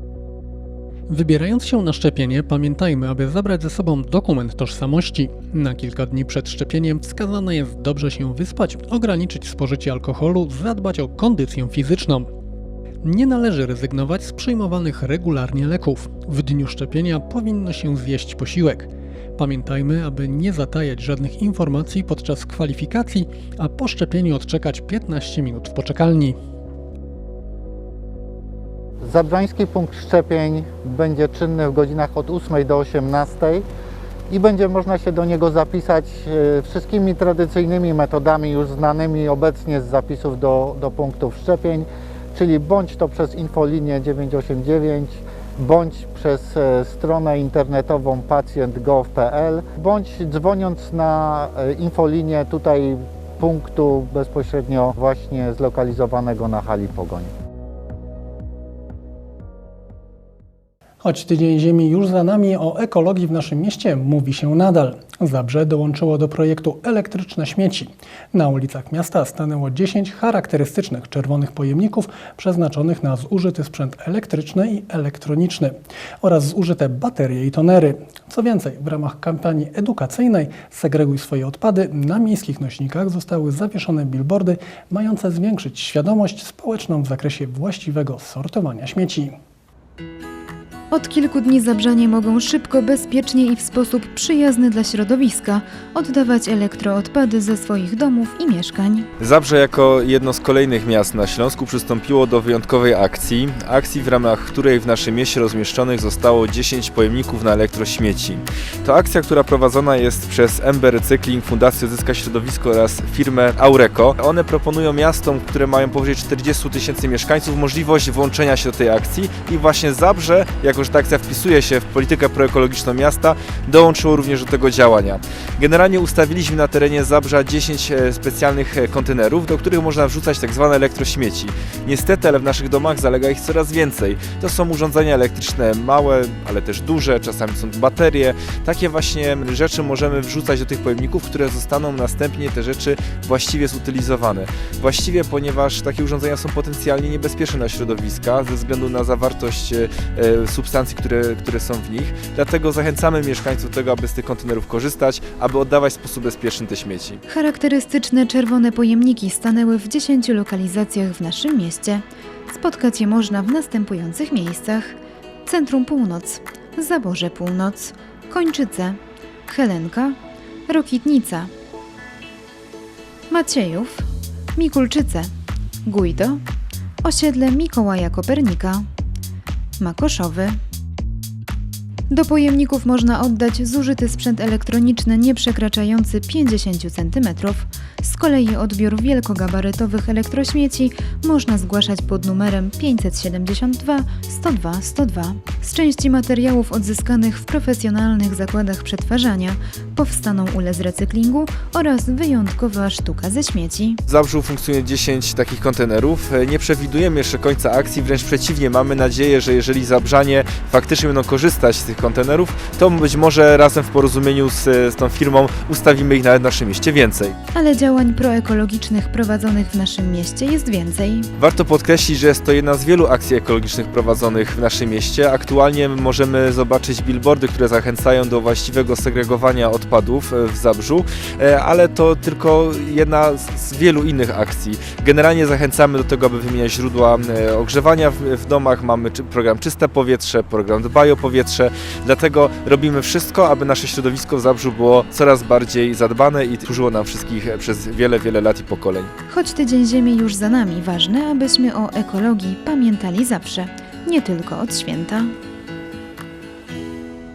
Wybierając się na szczepienie, pamiętajmy, aby zabrać ze sobą dokument tożsamości. Na kilka dni przed szczepieniem wskazane jest dobrze się wyspać, ograniczyć spożycie alkoholu, zadbać o kondycję fizyczną. Nie należy rezygnować z przyjmowanych regularnie leków. W dniu szczepienia powinno się zjeść posiłek. Pamiętajmy, aby nie zatajać żadnych informacji podczas kwalifikacji, a po szczepieniu odczekać 15 minut w poczekalni. Zabrzański punkt szczepień będzie czynny w godzinach od 8 do 18 i będzie można się do niego zapisać e, wszystkimi tradycyjnymi metodami już znanymi obecnie z zapisów do, do punktów szczepień, czyli bądź to przez infolinię 989, bądź przez e, stronę internetową pacjent.gov.pl, bądź dzwoniąc na e, infolinię tutaj punktu bezpośrednio właśnie zlokalizowanego na hali Pogoń. Choć tydzień ziemi już za nami, o ekologii w naszym mieście mówi się nadal. Zabrze dołączyło do projektu elektryczne śmieci. Na ulicach miasta stanęło 10 charakterystycznych czerwonych pojemników przeznaczonych na zużyty sprzęt elektryczny i elektroniczny oraz zużyte baterie i tonery. Co więcej, w ramach kampanii edukacyjnej Segreguj swoje odpady na miejskich nośnikach zostały zawieszone billboardy mające zwiększyć świadomość społeczną w zakresie właściwego sortowania śmieci. Od kilku dni Zabrzanie mogą szybko, bezpiecznie i w sposób przyjazny dla środowiska oddawać elektroodpady ze swoich domów i mieszkań. Zabrze jako jedno z kolejnych miast na Śląsku przystąpiło do wyjątkowej akcji, akcji w ramach której w naszym mieście rozmieszczonych zostało 10 pojemników na elektrośmieci. To akcja, która prowadzona jest przez MB Recykling, Fundację Zyska Środowisko oraz firmę Aureco. One proponują miastom, które mają powyżej 40 tysięcy mieszkańców możliwość włączenia się do tej akcji i właśnie Zabrze, jako że ta akcja wpisuje się w politykę proekologiczną miasta, dołączyło również do tego działania. Generalnie ustawiliśmy na terenie Zabrza 10 e, specjalnych e, kontenerów, do których można wrzucać tak zwane elektrośmieci. Niestety, ale w naszych domach zalega ich coraz więcej. To są urządzenia elektryczne małe, ale też duże, czasami są baterie. Takie właśnie rzeczy możemy wrzucać do tych pojemników, które zostaną następnie te rzeczy właściwie zutylizowane. Właściwie, ponieważ takie urządzenia są potencjalnie niebezpieczne dla środowiska ze względu na zawartość e, e, substancji, które, które są w nich. Dlatego zachęcamy mieszkańców do tego, aby z tych kontenerów korzystać, aby oddawać w sposób bezpieczny te śmieci. Charakterystyczne czerwone pojemniki stanęły w 10 lokalizacjach w naszym mieście. Spotkać je można w następujących miejscach: Centrum Północ, Zaborze Północ, Kończyce, Helenka, Rokitnica, Maciejów, Mikulczyce, Gujdo, osiedle Mikołaja Kopernika, Makoszowy. Do pojemników można oddać zużyty sprzęt elektroniczny nie przekraczający 50 cm. Z kolei odbiór wielkogabarytowych elektrośmieci można zgłaszać pod numerem 572 102 102. Z części materiałów odzyskanych w profesjonalnych zakładach przetwarzania powstaną ule z recyklingu oraz wyjątkowa sztuka ze śmieci. W Zabrzu funkcjonuje 10 takich kontenerów. Nie przewidujemy jeszcze końca akcji, wręcz przeciwnie, mamy nadzieję, że jeżeli Zabrzanie faktycznie będą korzystać z tych kontenerów, to być może razem w porozumieniu z, z tą firmą ustawimy ich nawet w naszym mieście więcej. Ale działań proekologicznych prowadzonych w naszym mieście jest więcej. Warto podkreślić, że jest to jedna z wielu akcji ekologicznych prowadzonych w naszym mieście. Aktualnie możemy zobaczyć billboardy, które zachęcają do właściwego segregowania odpadów e, w Zabrzu, e, ale to tylko jedna z- wielu innych akcji. Generalnie zachęcamy do tego, aby wymieniać źródła e, ogrzewania w, domach. Mamy program Czyste Powietrze, program Dbaj o Powietrze, dlatego robimy wszystko, aby nasze środowisko w Zabrzu było coraz bardziej zadbane i służyło nam wszystkich e, przez wiele, wiele lat i pokoleń. Choć Tydzień Ziemi już za nami, ważne, abyśmy o ekologii pamiętali zawsze, nie tylko od święta.